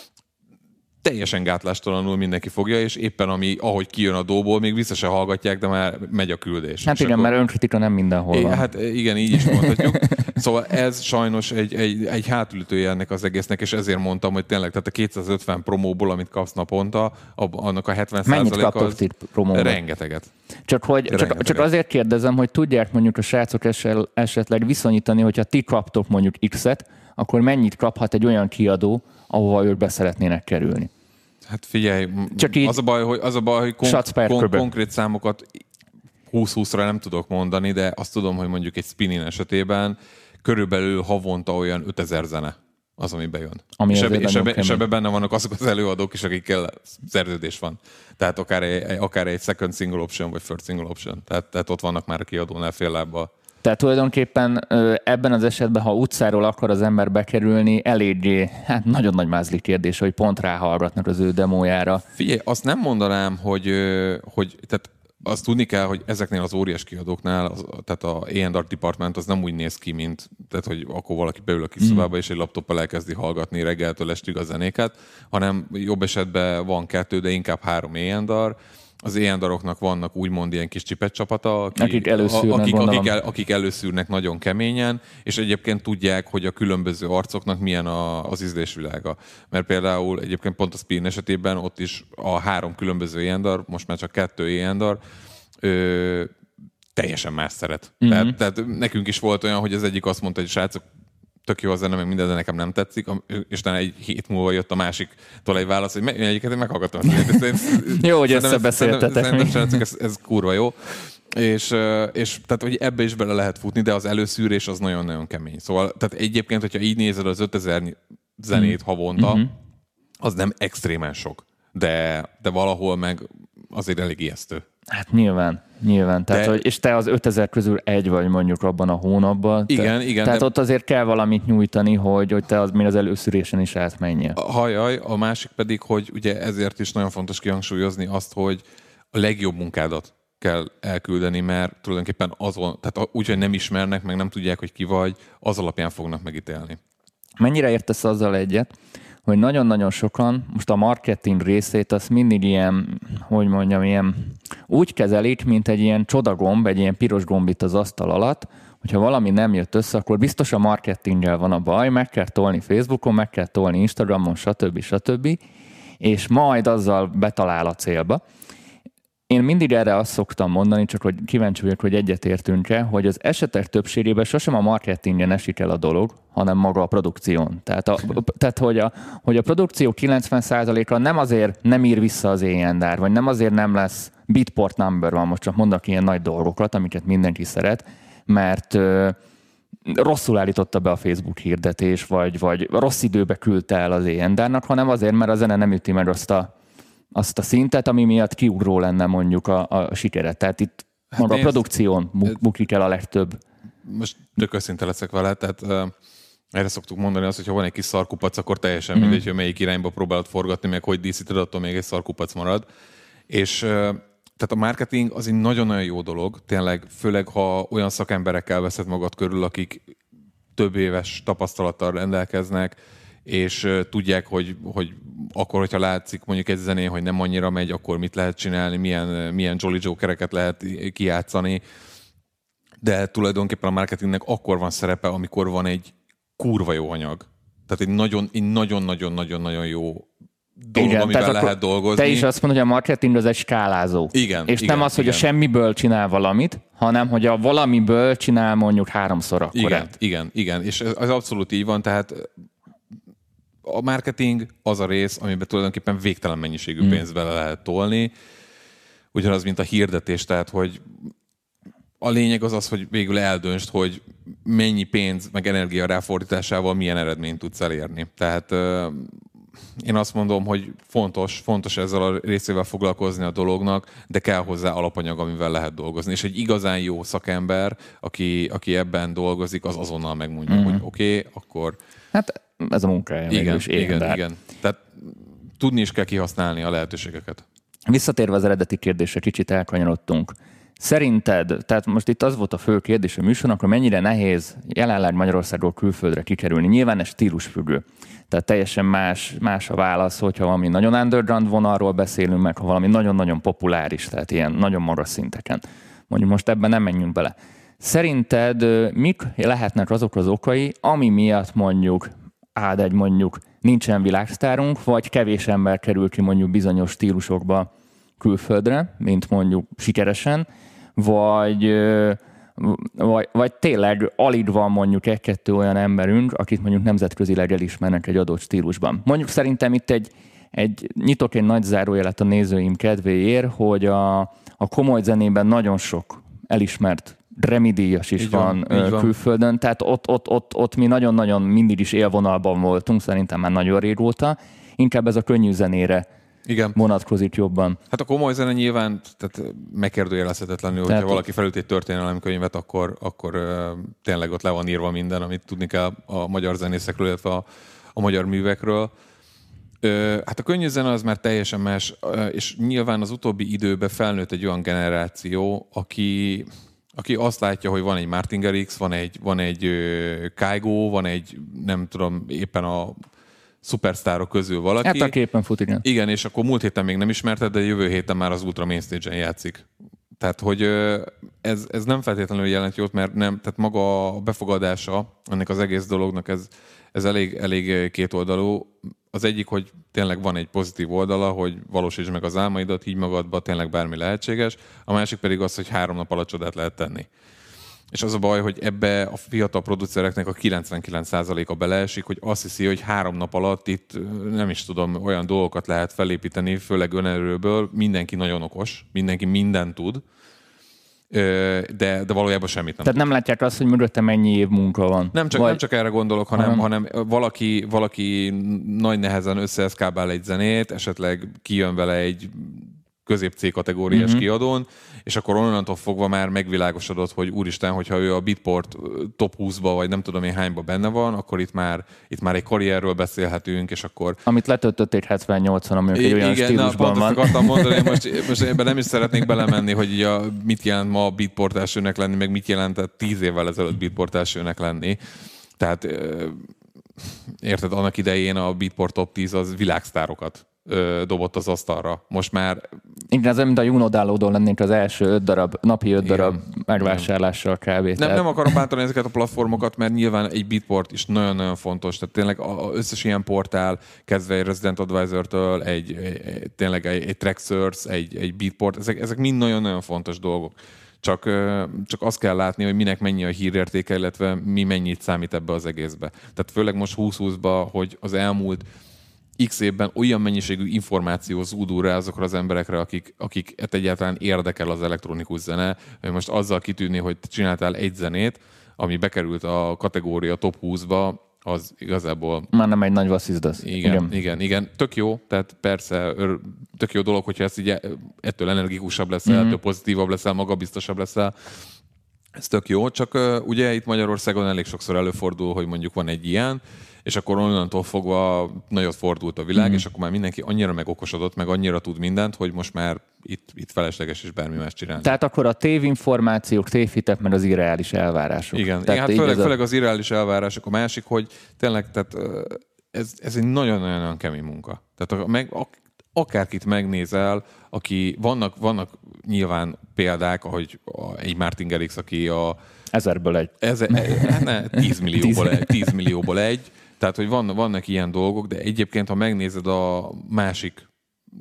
teljesen gátlástalanul mindenki fogja, és éppen ami, ahogy kijön a dóból, még vissza se hallgatják, de már megy a küldés. Hát És igen, akkor- mert önkritika nem mindenhol É, van. hát igen, így is mondhatjuk. Szóval ez sajnos egy, egy, egy hátulütője ennek az egésznek, és ezért mondtam, hogy tényleg, tehát a 250 promóból, amit kapsz naponta, annak a 70 Mennyit kaptok ti promóban? rengeteget. Csak, hogy, csak, Rengeteget. csak azért kérdezem, hogy tudják mondjuk a srácok esetleg viszonyítani, hogyha ti kaptok mondjuk X-et, akkor mennyit kaphat egy olyan kiadó, ahova ők be szeretnének kerülni. Hát figyelj, Csak így az a baj, hogy, az a baj, hogy kon- kon- konkrét számokat 20-20-ra nem tudok mondani, de azt tudom, hogy mondjuk egy spinning esetében körülbelül havonta olyan 5000 zene az, ami bejön. Ami és, ebbe, és, ebbe, és ebbe benne vannak azok az előadók is, akikkel szerződés van. Tehát akár egy, akár egy second single option, vagy first single option. Tehát, tehát ott vannak már a kiadónál fél lábbal. Tehát tulajdonképpen ebben az esetben, ha utcáról akar az ember bekerülni, eléggé, hát nagyon nagy mázli kérdés, hogy pont ráhallgatnak az ő demójára. Figyelj, azt nem mondanám, hogy, hogy tehát azt tudni kell, hogy ezeknél az óriás kiadóknál, az, tehát a A&R department az nem úgy néz ki, mint tehát, hogy akkor valaki beül a kis szobába, és egy laptoppal elkezdi hallgatni reggeltől estig a zenéket, hanem jobb esetben van kettő, de inkább három A&R. Az A&R-oknak vannak úgymond ilyen kis csipet csapata, aki, Akik előszűrnek, akik, akik, el, akik előszűrnek nagyon keményen, és egyébként tudják, hogy a különböző arcoknak milyen a, az ízlésvilága. Mert például egyébként pont a Spin esetében ott is a három különböző éjendar, most már csak kettő éjendar, ö, teljesen más szeret. Mhm. Uh-huh. Tehát, tehát nekünk is volt olyan, hogy az egyik azt mondta, hogy srácok, tök jó a zene, meg minden, de nekem nem tetszik, és talán egy hét múlva jött a másiktól egy válasz, hogy me- egyiket én meghallgattam. Jó, hogy összebeszéltetek Szerintem, ez, ez kurva jó. És, és tehát, hogy ebbe is bele lehet futni, de az előszűrés az nagyon-nagyon kemény. Szóval, tehát egyébként, hogyha így nézed az 5000 zenét havonta, az nem extrémen sok. De, de valahol meg azért elég ijesztő. Hát nyilván, nyilván. Tehát, De- hogy, és te az 5000 közül egy vagy mondjuk abban a hónapban. te, Igen, igen, Tehát de- ott azért kell valamit nyújtani, hogy, hogy te az, még az előszűrésen is átmenjél. Hajaj, a másik pedig, hogy ugye ezért is nagyon fontos kihangsúlyozni azt, hogy a legjobb munkádat kell elküldeni, mert tulajdonképpen azon, tehát úgy, hogy nem ismernek, meg nem tudják, hogy ki vagy, az alapján fognak megítélni. Mennyire értesz azzal egyet, hogy nagyon-nagyon sokan most a marketing részét azt mindig ilyen, hogy mondjam, ilyen úgy kezelik, mint egy ilyen csodagomb, egy ilyen piros gomb itt az asztal alatt, hogyha valami nem jött össze, akkor biztos a marketinggel van a baj, meg kell tolni Facebookon, meg kell tolni Instagramon, stb. stb. És majd azzal betalál a célba. Én mindig erre azt szoktam mondani, csak hogy kíváncsi vagyok, hogy egyetértünk-e, hogy az esetek többségében sosem a marketingen esik el a dolog, hanem maga a produkción. Tehát, a, tehát hogy, a, hogy a produkció 90%-a nem azért nem ír vissza az éjjendár, vagy nem azért nem lesz bitport number van, most csak mondok ilyen nagy dolgokat, amiket mindenki szeret, mert ö, rosszul állította be a Facebook hirdetés, vagy, vagy rossz időbe küldte el az éjjendárnak, hanem azért, mert a zene nem üti meg azt a azt a szintet, ami miatt kiugró lenne mondjuk a, a sikere. Tehát itt hát maga nézd, a produkción bu- bukik el a legtöbb. Most tök őszinte leszek vele, tehát uh, erre szoktuk mondani azt, hogy ha van egy kis szarkupac, akkor teljesen mm. mindegy, hogy melyik irányba próbálod forgatni, meg hogy díszíted, attól még egy szarkupac marad. És tehát a marketing az egy nagyon-nagyon jó dolog, tényleg, főleg ha olyan szakemberekkel veszed magad körül, akik több éves tapasztalattal rendelkeznek, és tudják, hogy, hogy akkor, hogyha látszik mondjuk egy zenén, hogy nem annyira megy, akkor mit lehet csinálni, milyen, milyen Jolly Jokereket lehet kijátszani, de tulajdonképpen a marketingnek akkor van szerepe, amikor van egy kurva jó anyag. Tehát egy nagyon, egy nagyon-nagyon-nagyon-nagyon jó dolog, Igen, amivel lehet dolgozni. Te is azt mondod, hogy a marketing az egy skálázó. Igen, És igen, nem az, hogy igen. a semmiből csinál valamit, hanem hogy a valamiből csinál mondjuk háromszor akkor. Igen, igen, igen, és ez, ez abszolút így van, tehát a marketing az a rész, amiben tulajdonképpen végtelen mennyiségű Hmm. pénzt bele lehet tolni, ugyanaz, mint a hirdetés, tehát hogy a lényeg az az, hogy végül eldöntsd, hogy mennyi pénz meg energia ráfordításával milyen eredményt tudsz elérni. Tehát én azt mondom, hogy fontos, fontos ezzel a részével foglalkozni a dolognak, de kell hozzá alapanyag, amivel lehet dolgozni. És egy igazán jó szakember, aki, aki ebben dolgozik, az azonnal megmondja, mm. hogy oké, okay, akkor Hát ez a munkája. Igen, él, igen, hát- igen. Tehát tudni is kell kihasználni a lehetőségeket. Visszatérve az eredeti kérdésre, kicsit elkanyarodtunk. Szerinted, tehát most itt az volt a fő kérdés a műsornak, hogy mennyire nehéz jelenleg Magyarországról külföldre kikerülni. Nyilván ez stílusfüggő. Tehát teljesen más, más a válasz, hogyha valami nagyon underground vonalról beszélünk, meg ha valami nagyon-nagyon populáris, tehát ilyen nagyon magas szinteken. Mondjuk most ebben nem menjünk bele. Szerinted mik lehetnek azok az okai, ami miatt mondjuk áld egy mondjuk nincsen világsztárunk, vagy kevés ember kerül ki mondjuk bizonyos stílusokba külföldre, mint mondjuk sikeresen, vagy, vagy, vagy tényleg alig van mondjuk egy-kettő olyan emberünk, akit mondjuk nemzetközileg elismernek egy adott stílusban. Mondjuk szerintem itt egy, egy nyitok egy nagy zárójelet a nézőim kedvéért, hogy a, a komoly zenében nagyon sok elismert remidíjas is Így van, van. külföldön, tehát ott, ott, ott, ott mi nagyon-nagyon mindig is élvonalban voltunk, szerintem már nagyon régóta. Inkább ez a könnyű zenére Igen. vonatkozik jobban. Hát a komoly zene nyilván tehát megkérdőjelezhetetlenül, hogyha valaki felüt egy történelemkönyvet, akkor, akkor ö, tényleg ott le van írva minden, amit tudni kell a magyar zenészekről, illetve a, a magyar művekről. Hát a könnyű zene az már teljesen más, és nyilván az utóbbi időben felnőtt egy olyan generáció, aki, aki azt látja, hogy van egy Martin Garrix, van egy, van egy Kygo, van egy, nem tudom, éppen a szupersztárok közül valaki. Hát a képen fut, igen. Igen, és akkor múlt héten még nem ismerted, de jövő héten már az Ultra Main Stage-en játszik. Tehát, hogy ez, ez nem feltétlenül jelent jót, mert nem, tehát maga a befogadása ennek az egész dolognak, ez, ez elég, elég kétoldalú. Az egyik, hogy tényleg van egy pozitív oldala, hogy valósítsd meg az álmaidat, így magadba tényleg bármi lehetséges. A másik pedig az, hogy három nap alatt csodát lehet tenni. És az a baj, hogy ebbe a fiatal producereknek a 99%-a beleesik, hogy azt hiszi, hogy három nap alatt itt nem is tudom, olyan dolgokat lehet felépíteni, főleg önerőből. Mindenki nagyon okos, mindenki mindent tud, de, de valójában semmit nem Tehát nem látják azt, hogy mögötte mennyi év munka van. nem csak, Vagy- nem csak erre gondolok, hanem, Hanem- hanem valaki, valaki nagy nehezen összeeszkábál egy zenét, esetleg kijön vele egy közép C kategóriás mm-hmm. kiadón, és akkor onnantól fogva már megvilágosodott, hogy úristen, hogyha ő a Beatport ö, top 20-ba, vagy nem tudom én hányba benne van, akkor itt már, itt már egy karrierről beszélhetünk, és akkor Amit letöltött egy 78-on, ami egy olyan igen, na, stílusban ezt van. akartam mondani, most, most ebben nem is szeretnék belemenni, hogy így a, mit jelent ma a beatport elsőnek lenni, meg mit jelentett tíz évvel ezelőtt beatport elsőnek lenni. Tehát érted, annak idején a beatport top 10 az világsztárokat ö, dobott az asztalra. Most már Igen, ez olyan, mint a Juno downloadon lennénk az első öt darab, napi öt Igen. darab megvásárlással kb. Nem, Tehát- nem akarom bántani ezeket a platformokat, mert nyilván egy beatport is nagyon-nagyon fontos. Tehát tényleg a- a összes ilyen portál, kezdve egy Resident Advisor-től, egy, egy, tényleg egy, egy Tracksource, egy, egy beatport, ezek, ezek mind nagyon-nagyon fontos dolgok. Csak, csak azt kell látni, hogy minek mennyi a hírértéke, illetve mi mennyit számít ebbe az egészbe. Tehát főleg most 2020-ba, hogy az elmúlt x évben olyan mennyiségű információ zúdul rá azokra az emberekre, akik, akik egyáltalán érdekel az elektronikus zene, hogy most azzal kitűnni, hogy csináltál egy zenét, ami bekerült a kategória top 20-ba, az igazából Már nem egy nagy vasszizdasz. igen, igen, igen, igen, tök jó, tehát persze tök jó dolog, hogyha ezt így e- ettől energikusabb leszel, mm-hmm. ettől pozitívabb leszel, magabiztosabb leszel, ez tök jó, csak ugye itt Magyarországon elég sokszor előfordul, hogy mondjuk van egy ilyen, és akkor onnantól fogva nagyot fordult a világ, mm. és akkor már mindenki annyira megokosodott, meg annyira tud mindent, hogy most már itt, itt felesleges is bármi más csinálni. Tehát akkor a tévinformációk, tévhitek, meg az irreális elvárások. Igen, Tehát hát főleg, a- főleg az irreális elvárások. A másik, hogy tényleg, tehát ez, ez egy nagyon-nagyon kemény munka. Tehát a, meg, ak, akárkit megnézel, aki vannak, vannak nyilván példák, ahogy a, egy Martin Garrix, aki a Ezerből egy. ez, hát ne, 10 millióból egy, 10 millióból egy. Tehát, hogy van, vannak ilyen dolgok, de egyébként, ha megnézed a másik